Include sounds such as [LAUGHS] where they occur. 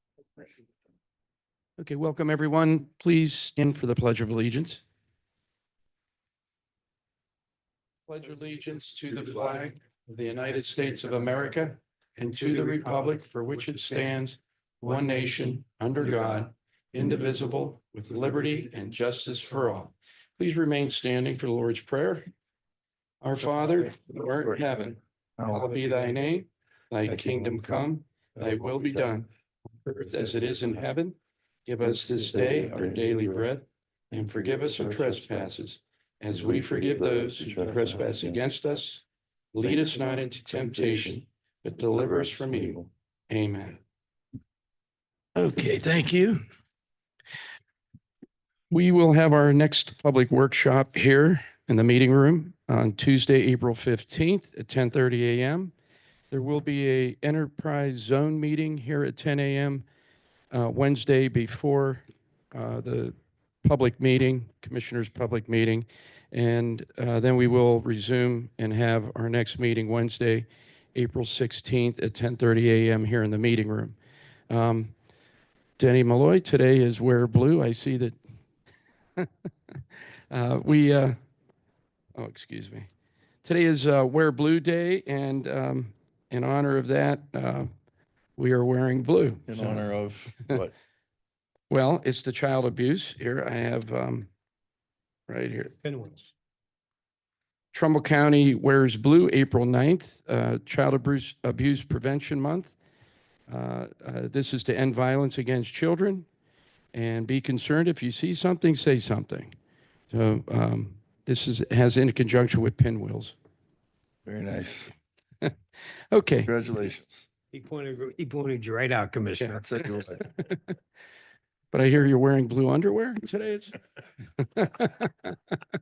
Okay, welcome, everyone. Please stand for the Pledge of Allegiance. Pledge allegiance to the flag of the United States of America and to the republic for which it stands, one nation, under God, indivisible, with liberty and justice for all. Please remain standing for the Lord's Prayer. Our Father, who art in heaven, hallowed be thy name. Thy kingdom come, thy will be done, earth as it is in heaven. Give us this day our daily bread, and forgive us our trespasses, as we forgive those who trespass against us. Lead us not into temptation, but deliver us from evil. Amen. Okay, thank you. We will have our next public workshop here in the meeting room on Tuesday, April fifteenth at ten thirty AM. There will be a enterprise zone meeting here at ten AM uh, Wednesday before uh, the public meeting, Commissioners' public meeting. And uh, then we will resume and have our next meeting Wednesday, April 16th at 10:30 a.m. here in the meeting room. Um, Denny Malloy today is wear blue. I see that. [LAUGHS] Uh, We, uh, oh, excuse me. Today is uh, Wear Blue Day, and um, in honor of that, uh, we are wearing blue. In So- honor of what? well, it's the child abuse. Here I have, um, right here. Trumbull County wears blue, April 9th, uh, Child Abuse, Abuse Prevention Month. Uh, uh, this is to end violence against children. And be concerned, if you see something, say something. So, um, this is, has in conjunction with pinwheels. Very [LAUGHS] nice. Okay. Congratulations. He pointed, he pointed you right out, Commissioner. That's it. you're right. But I hear you're wearing blue underwear today. it's- [LAUGHS]